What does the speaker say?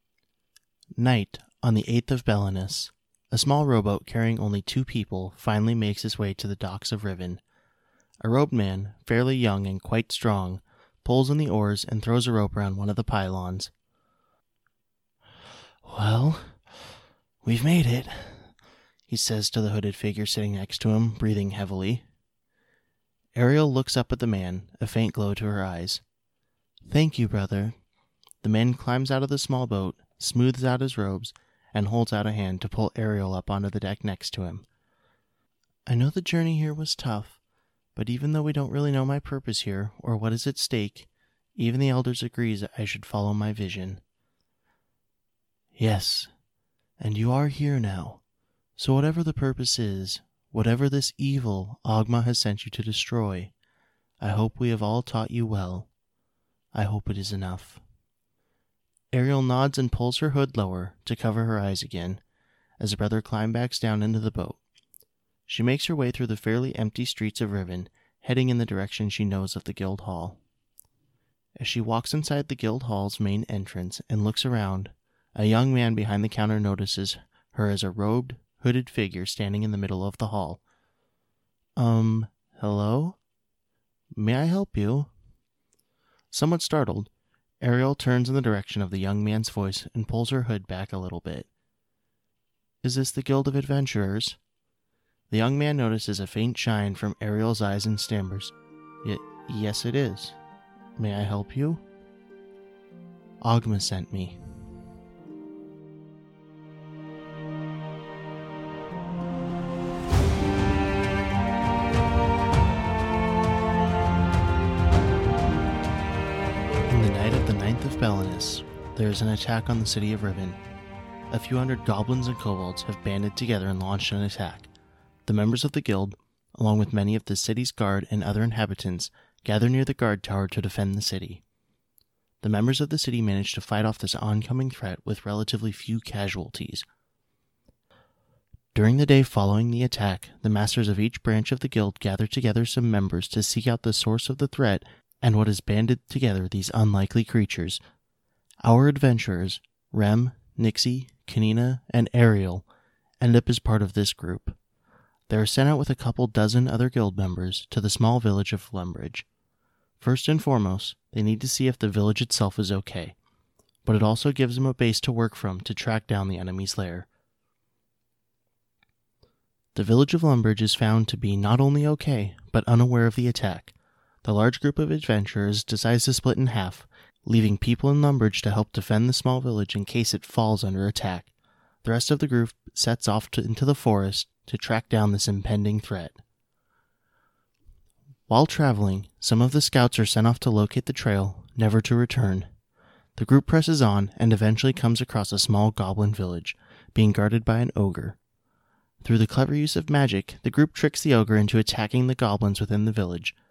Night on the 8th of Belinus. A small rowboat carrying only two people finally makes its way to the docks of Riven. A robed man, fairly young and quite strong, pulls on the oars and throws a rope around one of the pylons. Well, we've made it, he says to the hooded figure sitting next to him, breathing heavily. Ariel looks up at the man, a faint glow to her eyes. Thank you, brother. The man climbs out of the small boat, smooths out his robes, and holds out a hand to pull Ariel up onto the deck next to him. I know the journey here was tough, but even though we don't really know my purpose here or what is at stake, even the elders agrees I should follow my vision. Yes, and you are here now. So whatever the purpose is, whatever this evil Agma has sent you to destroy, I hope we have all taught you well. I hope it is enough. Ariel nods and pulls her hood lower to cover her eyes again as Brother Climb backs down into the boat. She makes her way through the fairly empty streets of Riven, heading in the direction she knows of the Guild Hall. As she walks inside the Guild Hall's main entrance and looks around, a young man behind the counter notices her as a robed, hooded figure standing in the middle of the hall. Um, hello? May I help you? Somewhat startled, Ariel turns in the direction of the young man's voice and pulls her hood back a little bit. Is this the Guild of Adventurers? The young man notices a faint shine from Ariel's eyes and stammers. Y- yes, it is. May I help you? Ogma sent me. In the night of the 9th of Belinus, there is an attack on the city of Riven. A few hundred goblins and kobolds have banded together and launched an attack. The members of the guild, along with many of the city's guard and other inhabitants, gather near the guard tower to defend the city. The members of the city manage to fight off this oncoming threat with relatively few casualties. During the day following the attack, the masters of each branch of the guild gather together some members to seek out the source of the threat and what has banded together these unlikely creatures. Our adventurers, Rem, Nixie, Kanina, and Ariel, end up as part of this group. They are sent out with a couple dozen other guild members to the small village of Lumbridge. First and foremost, they need to see if the village itself is okay, but it also gives them a base to work from to track down the enemy's lair. The village of Lumbridge is found to be not only okay, but unaware of the attack the large group of adventurers decides to split in half, leaving people in Lumbridge to help defend the small village in case it falls under attack. The rest of the group sets off to, into the forest to track down this impending threat. While traveling, some of the scouts are sent off to locate the trail, never to return. The group presses on and eventually comes across a small goblin village, being guarded by an ogre. Through the clever use of magic, the group tricks the ogre into attacking the goblins within the village.